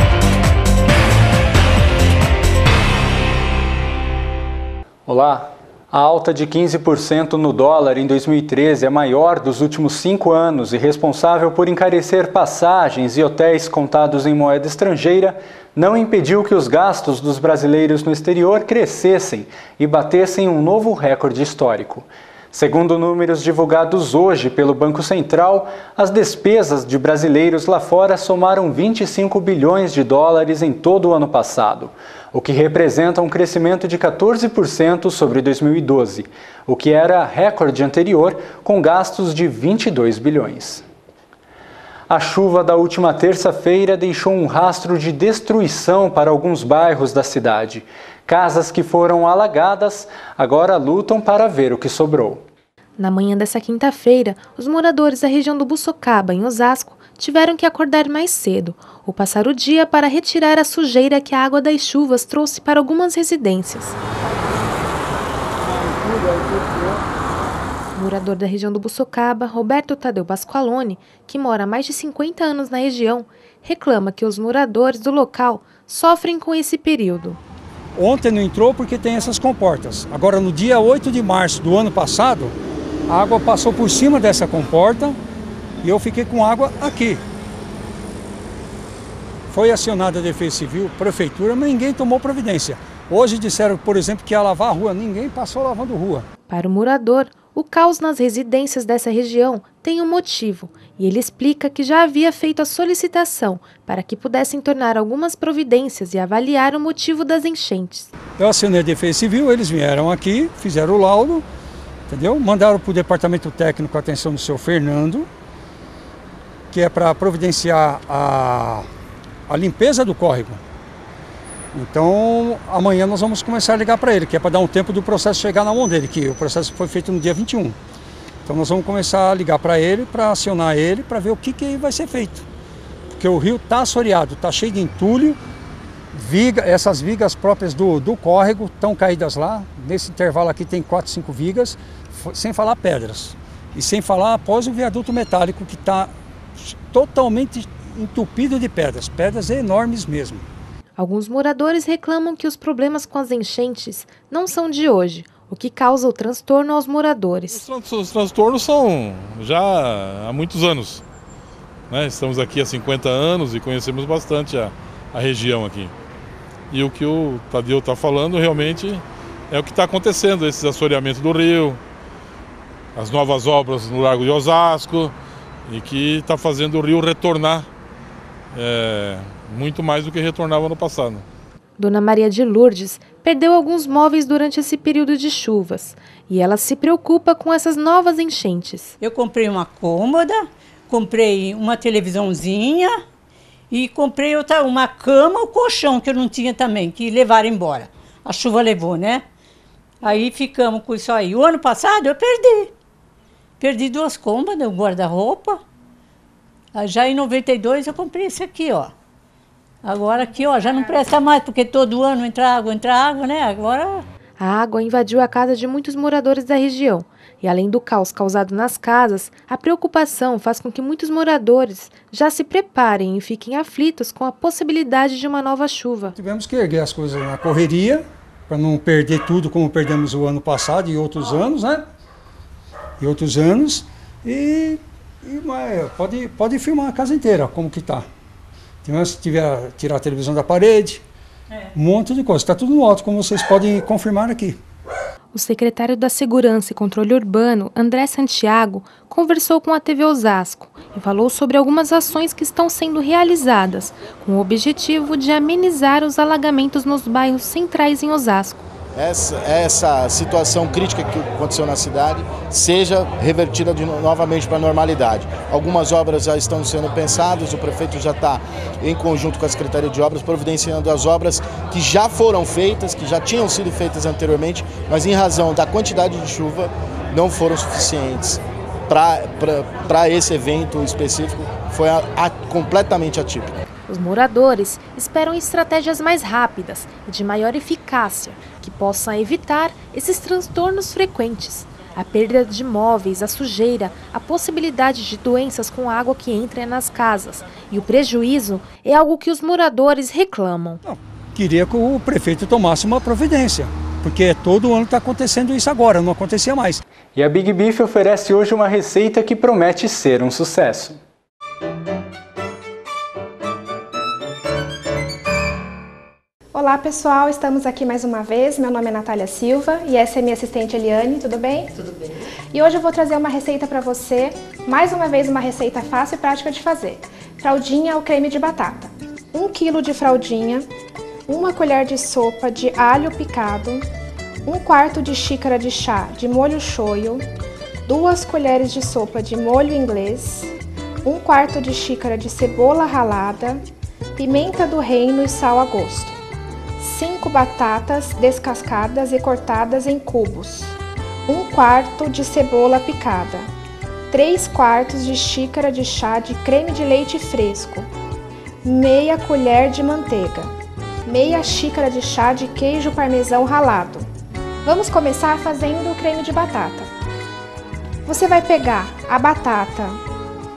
Olá, a alta de 15% no dólar em 2013 é maior dos últimos cinco anos e responsável por encarecer passagens e hotéis contados em moeda estrangeira, não impediu que os gastos dos brasileiros no exterior crescessem e batessem um novo recorde histórico. Segundo números divulgados hoje pelo Banco Central, as despesas de brasileiros lá fora somaram 25 bilhões de dólares em todo o ano passado, o que representa um crescimento de 14% sobre 2012, o que era recorde anterior, com gastos de 22 bilhões. A chuva da última terça-feira deixou um rastro de destruição para alguns bairros da cidade. Casas que foram alagadas agora lutam para ver o que sobrou. Na manhã dessa quinta-feira, os moradores da região do Buçocaba, em Osasco, tiveram que acordar mais cedo ou passar o dia para retirar a sujeira que a água das chuvas trouxe para algumas residências. O morador da região do Buçocaba, Roberto Tadeu Pasqualone, que mora há mais de 50 anos na região, reclama que os moradores do local sofrem com esse período. Ontem não entrou porque tem essas comportas. Agora, no dia 8 de março do ano passado, a água passou por cima dessa comporta e eu fiquei com água aqui. Foi acionada a Defesa Civil, Prefeitura, mas ninguém tomou providência. Hoje disseram, por exemplo, que ia lavar a rua, ninguém passou lavando rua. Para o morador, o caos nas residências dessa região tem um motivo, e ele explica que já havia feito a solicitação para que pudessem tornar algumas providências e avaliar o motivo das enchentes. Eu assinei a Defesa Civil, eles vieram aqui, fizeram o laudo, entendeu? Mandaram para o departamento técnico a atenção do seu Fernando, que é para providenciar a, a limpeza do córrego. Então, amanhã nós vamos começar a ligar para ele, que é para dar um tempo do processo chegar na mão dele, que o processo foi feito no dia 21. Então, nós vamos começar a ligar para ele, para acionar ele, para ver o que, que vai ser feito. Porque o rio está assoreado, está cheio de entulho, viga, essas vigas próprias do, do córrego estão caídas lá. Nesse intervalo aqui tem quatro, cinco vigas, sem falar pedras. E sem falar após o viaduto metálico que está totalmente entupido de pedras, pedras enormes mesmo. Alguns moradores reclamam que os problemas com as enchentes não são de hoje, o que causa o transtorno aos moradores. Os, os transtornos são já há muitos anos. Né? Estamos aqui há 50 anos e conhecemos bastante a, a região aqui. E o que o Tadeu está falando realmente é o que está acontecendo, esses assoreamentos do rio, as novas obras no Largo de Osasco, e que está fazendo o rio retornar é, muito mais do que retornava no passado. Dona Maria de Lourdes perdeu alguns móveis durante esse período de chuvas e ela se preocupa com essas novas enchentes. Eu comprei uma cômoda, comprei uma televisãozinha e comprei outra, uma cama, o um colchão que eu não tinha também, que levaram embora. A chuva levou, né? Aí ficamos com isso aí. O ano passado eu perdi. Perdi duas cômodas, um guarda-roupa. Já em 92 eu comprei esse aqui, ó. Agora aqui, ó, já não presta mais, porque todo ano entra água, entra água, né? Agora. A água invadiu a casa de muitos moradores da região. E além do caos causado nas casas, a preocupação faz com que muitos moradores já se preparem e fiquem aflitos com a possibilidade de uma nova chuva. Tivemos que erguer as coisas na correria, para não perder tudo como perdemos o ano passado e outros anos, né? E outros anos. E, e mas, pode, pode filmar a casa inteira, como que tá. Se tiver tirar a televisão da parede, é. um monte de coisa. Está tudo no alto, como vocês podem confirmar aqui. O secretário da Segurança e Controle Urbano, André Santiago, conversou com a TV Osasco e falou sobre algumas ações que estão sendo realizadas com o objetivo de amenizar os alagamentos nos bairros centrais em Osasco essa, essa situação crítica que aconteceu na cidade seja revertida de, novamente para a normalidade. Algumas obras já estão sendo pensadas, o prefeito já está, em conjunto com a Secretaria de Obras, providenciando as obras que já foram feitas, que já tinham sido feitas anteriormente, mas em razão da quantidade de chuva não foram suficientes para esse evento específico foi a, a, completamente atípico. Os moradores esperam estratégias mais rápidas e de maior eficácia, que possam evitar esses transtornos frequentes. A perda de móveis, a sujeira, a possibilidade de doenças com água que entra nas casas e o prejuízo é algo que os moradores reclamam. Não, queria que o prefeito tomasse uma providência, porque todo ano está acontecendo isso agora, não acontecia mais. E a Big Beef oferece hoje uma receita que promete ser um sucesso. Olá pessoal, estamos aqui mais uma vez. Meu nome é Natália Silva e essa é minha assistente Eliane, tudo bem? Tudo bem. E hoje eu vou trazer uma receita para você, mais uma vez uma receita fácil e prática de fazer. Fraldinha ou creme de batata. 1 kg de fraldinha, uma colher de sopa de alho picado, um quarto de xícara de chá de molho shoyu, duas colheres de sopa de molho inglês, um quarto de xícara de cebola ralada, pimenta do reino e sal a gosto. 5 batatas descascadas e cortadas em cubos, 1 quarto de cebola picada, 3 quartos de xícara de chá de creme de leite fresco, meia colher de manteiga, meia xícara de chá de queijo parmesão ralado. Vamos começar fazendo o creme de batata. Você vai pegar a batata